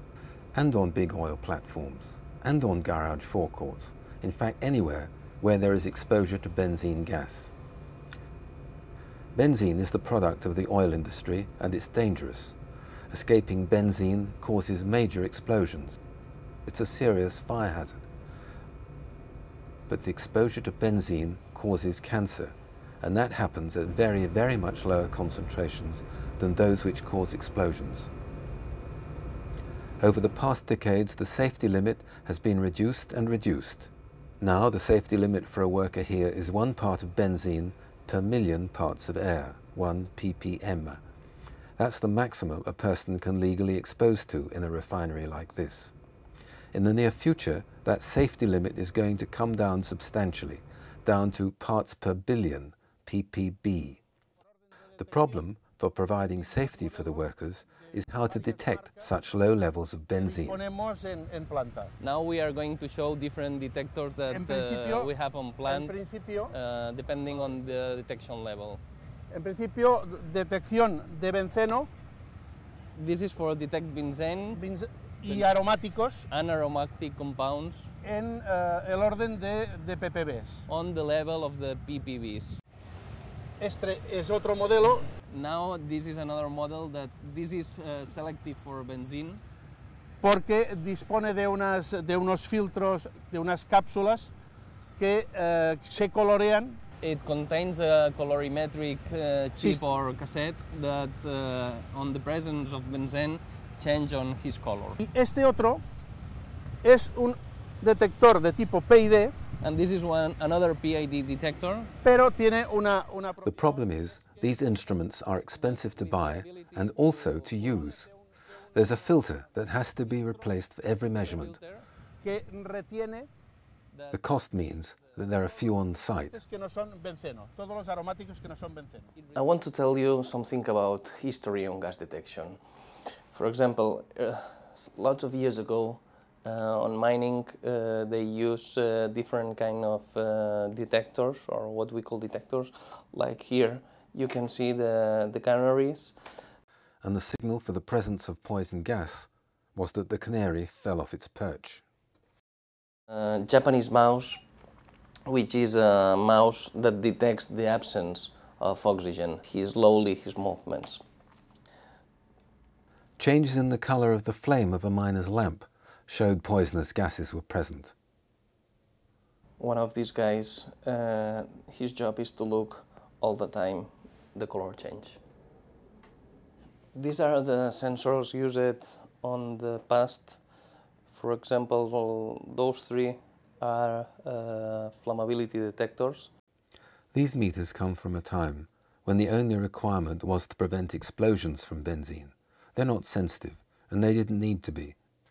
and on big oil platforms, and on garage forecourts, in fact anywhere where there is exposure to benzene gas. Benzene is the product of the oil industry and it's dangerous. Escaping benzene causes major explosions. It's a serious fire hazard. But the exposure to benzene causes cancer, and that happens at very, very much lower concentrations than those which cause explosions. Over the past decades, the safety limit has been reduced and reduced. Now, the safety limit for a worker here is one part of benzene per million parts of air, 1 ppm. That's the maximum a person can legally expose to in a refinery like this. In the near future, that safety limit is going to come down substantially, down to parts per billion, ppb. The problem for providing safety for the workers is how to detect such low levels of benzene. Now we are going to show different detectors that uh, we have on plant, uh, depending on the detection level. En principio, detección de benceno. This is for detect benzene. y aromáticos. Anaromatic compounds. En uh, el orden de, de ppbs. On the level of the ppbs. Este es otro modelo. Now this is another model that this is uh, selective for benzene. Porque dispone de, unas, de unos filtros, de unas cápsulas que uh, se colorean It contains a colorimetric uh, chip or cassette that, uh, on the presence of benzene, change on his color. Y este otro es un detector de tipo PID. And this is one another PID detector. Pero tiene una, una the problem is these instruments are expensive to buy and also to use. There's a filter that has to be replaced for every measurement. The cost means that there are few on site. I want to tell you something about history on gas detection. For example, uh, lots of years ago, on mining, uh, they use uh, different kind of uh, detectors, or what we call detectors. Like here, you can see the, the canaries. And the signal for the presence of poison gas was that the canary fell off its perch. Uh, Japanese mouse, which is a mouse that detects the absence of oxygen. He slowly his movements. Changes in the color of the flame of a miner's lamp showed poisonous gases were present. One of these guys, uh, his job is to look all the time the color change. These are the sensors used on the past for example, those three are uh, flammability detectors. These meters come from a time when the only requirement was to prevent explosions from benzene. They're not sensitive, and they didn't need to be.